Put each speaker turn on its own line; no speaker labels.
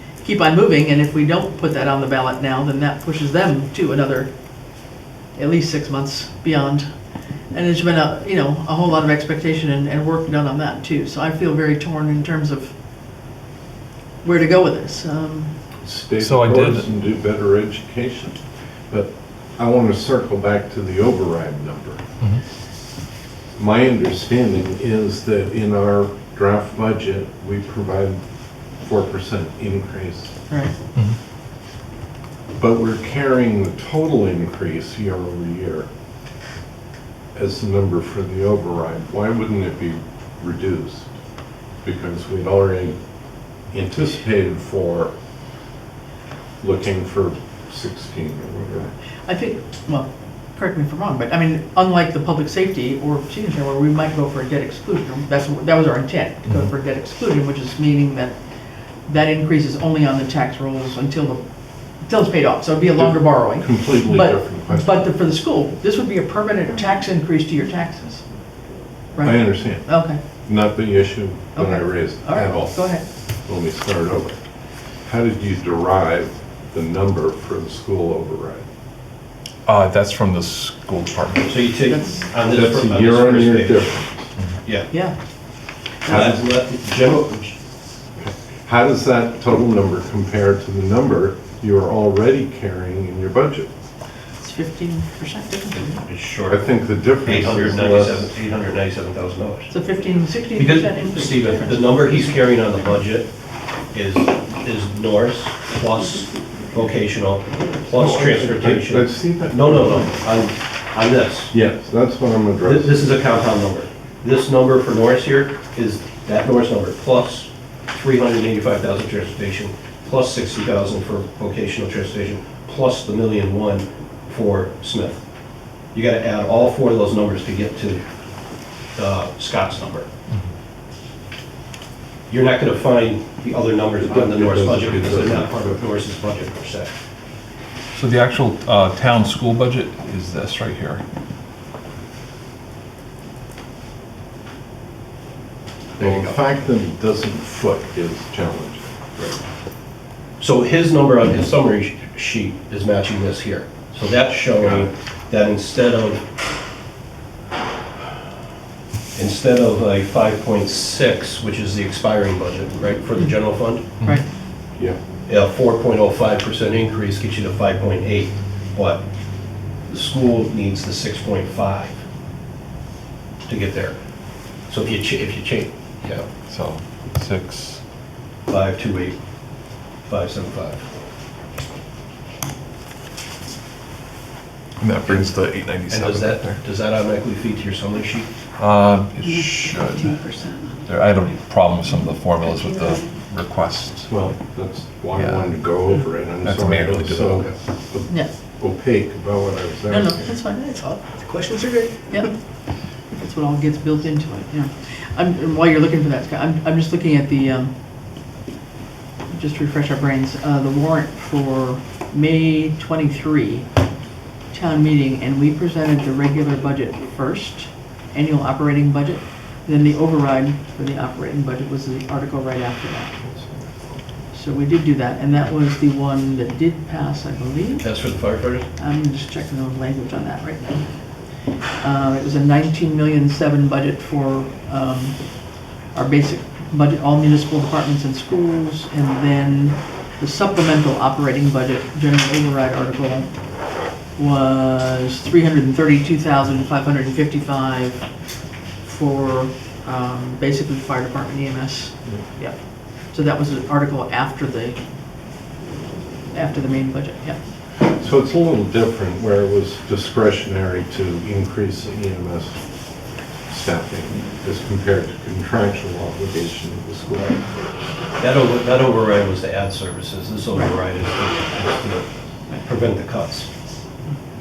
keep on moving. And if we don't put that on the ballot now, then that pushes them to another, at least six months beyond. And there's been a, you know, a whole lot of expectation and, and work done on that too. So I feel very torn in terms of where to go with this. Um,
stay the
So I did-
course and do better education. But I want to circle back to the override number.
Mhm. Mm-hmm.
My understanding is that in our draft budget, we provide 4% increase,
Right.
but we're carrying the total increase year over year as the number for the override. Why wouldn't it be reduced? Because we'd already anticipated for looking for 16 or whatever.
I think, well, correct me if I'm wrong, but I mean, unlike the public safety or senior center where we might go for a debt exclusion, that's, that was our intent, to go for a debt exclusion, which is meaning that that increase is only on the tax rolls until the, until it's paid off, so it'd be a longer borrowing.
Completely different
But,
question.
but the- for the school, this would be a permanent tax increase to your taxes,
I
right?
understand,
Okay,
not the issue that I
Okay.
raised
all
at all.
right, go ahead.
Let me start over. How did you derive the number for the school override?
Uh, that's from the school department.
So you take,
That's-
on this,
That's
fir-
a
on this
year-on-year
first page.
difference.
Yeah.
Yeah,
How
Uh,
does-
let- General,
How does that total number compare to the number you are already carrying in your budget?
it's fifteen percent difference, isn't it?
it's
I
short,
think the difference
eight hundred
is
ninety-seven,
less.
eight hundred ninety-seven thousand dollars.
it's a fifteen, sixteen percent
Because,
increase.
Stephen, the
difference.
number he's carrying on the budget is, is Norris plus vocational, plus transportation.
I- I've seen that.
No, no, no, on, on this.
Yes, that's what I'm
This,
addressing.
this is a compound number. This number for Norris here is that Norris number, plus 385,000 transportation, plus 60,000 for vocational transportation, plus the million one for Smith. You gotta add all four of those numbers to get to uh, Scott's number. You're not gonna find the other numbers on the Norris budget because they're not part of Norris's budget per se.
So the actual uh, town school budget is this right here.
There you
Well, The
go.
fact that it doesn't foot is challenging.
So his number on his summary sh- sheet is matching this here. So that's
Got
showing
it.
that instead of, instead of a 5.6, which is the expiring budget, right, for the
Mm-hmm.
general fund,
Right,
Yeah.
a 4.05% increase gets you to 5.8, but the school needs the 6.5 to get there. So if you, cha- if you change, yeah,
So six,
528, 575.
and that brings the eight
And
ninety-seven.
does that, does that automatically feed to your summary sheet?
Uh, it
Fifteen
should.
percent.
There- I had a problem with some of the formulas with the requests.
Well, that's why I
Yeah.
wanted to go over it. I'm
That's
sorry I
manually
was so
developed.
op-
yeah,
opaque about what I was
no, no,
asking.
that's fine, that's all.
The questions are good.
Yep. That's what all gets built into it, yeah. I'm, and while you're looking for that, Scott, I'm, I'm just looking at the, um, just to refresh our brains, uh, the warrant for May twenty-three town meeting, and we presented the regular budget first, annual operating budget, then the override for the operating budget was the article right after that. So we did do that, and that was the one that did pass, I believe.
That's for the firefighters?
I'm just checking the language on that right now. Uh, It was a 19 million seven budget for um, our basic budget, all municipal departments and schools, and then the supplemental operating budget, general override article, was 332,555 for um, basically fire department E EMS. Yep. So that was an article after the, after the main budget, yep.
So it's a little different where it was discretionary to increase the EMS staffing as compared to contractual obligation of the school.
That over, that override was to add services, this override is to is to prevent the cuts.